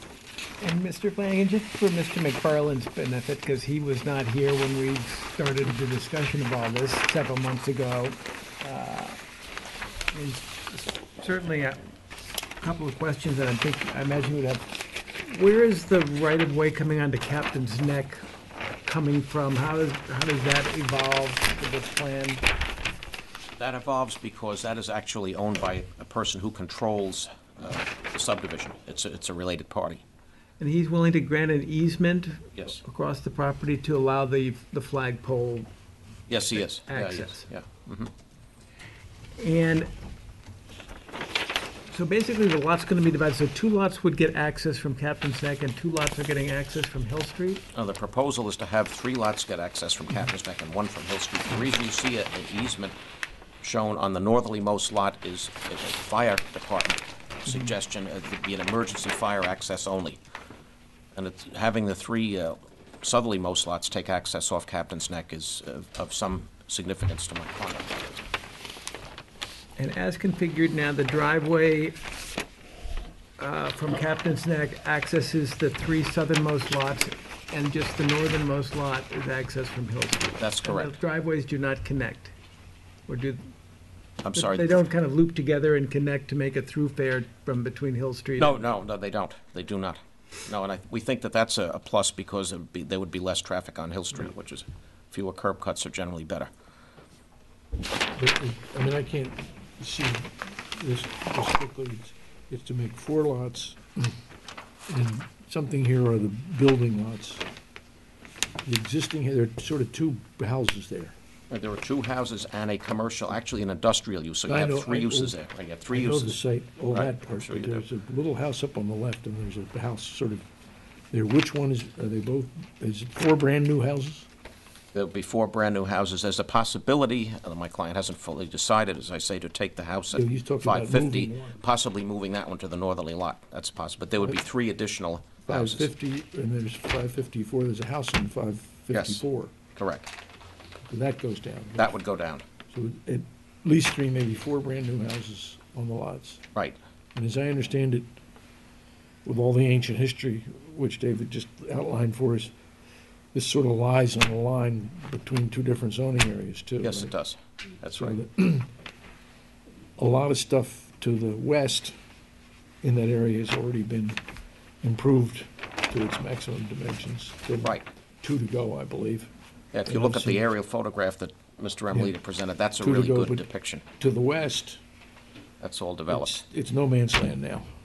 And Mr. Flanagan, just for Mr. McFarland's benefit, because he was not here when we started the discussion of all this several months ago, uh, there's certainly a couple of questions that I think, I imagine we'd have. Where is the right-of-way coming onto Captain's Neck coming from? How does, how does that evolve with this plan? That evolves because that is actually owned by a person who controls uh, the subdivision. It's, a- it's a related party. And he's willing to grant an easement Yes. across the property to allow the, the flagpole Yes, he is. Yeah, he is. Access. Yeah. And so basically, the lot's gonna be divided, so two lots would get access from Captain's Neck, and two lots are getting access from Hill Street? Now, the proposal is to have three lots get access from Captain's Neck and one from Hill Street. The reason you see a- an easement shown on the northerlymost lot is a a fire department suggestion, uh, it'd be an emergency fire access only. And it's, having the three uh, southerlymost lots take access off Captain's Neck is of- of some significance to my client. And as configured now, the driveway uh, from Captain's Neck accesses the three southernmost lots, and just the northernmost lot is accessed from Hill Street. That's And the correct. driveways do not connect, or do, I'm sorry. they don't kind of loop together and connect to make a throughfare from between Hill Street? No, no, no, they don't. They do not. No, and I, we think that that's a, a plus because it'd be, there would be less traffic on Hill Street, which is, fewer curb cuts are generally better. But, it- I mean, I can't see this this quickly. It's- It's to make four lots, and something here are the building lots. The existing, here, there are sort of two houses there. And There are two houses and a commercial, actually an industrial use, so you I know, have three I- uses there. You have three I know the uses. site, all Right, that I'm part, sure you but do. there's a little house up on the left, and there's a house sort of, there, which one is, are they both, is it four brand-new houses? There'll be four brand-new houses. There's a possibility, and my client hasn't fully decided, as I say, to take the house at Yeah, he's talking about five fifty, moving one. possibly moving that one to the northerly lot. That's possible, but there would be three additional Five houses. fifty, and there's five fifty-four, there's a house in five fifty-four. Correct. That goes down. That would go down. So at least three, maybe four brand-new houses on the lots. Right. And as I understand it, with all the ancient history, which David just outlined for us, this sort of lies on a line between two different zoning areas, too. Yes, it right? does. That's So right. that A lot of stuff to the west in that area has already been improved to its maximum dimensions. There are Right. Two to go, I believe. Yeah, If And you look I've at the seen- aerial photograph that Mr. Emilita presented, that's a Two to really go, good but- depiction. To the west, That's all it's, developed. it's no man's land now.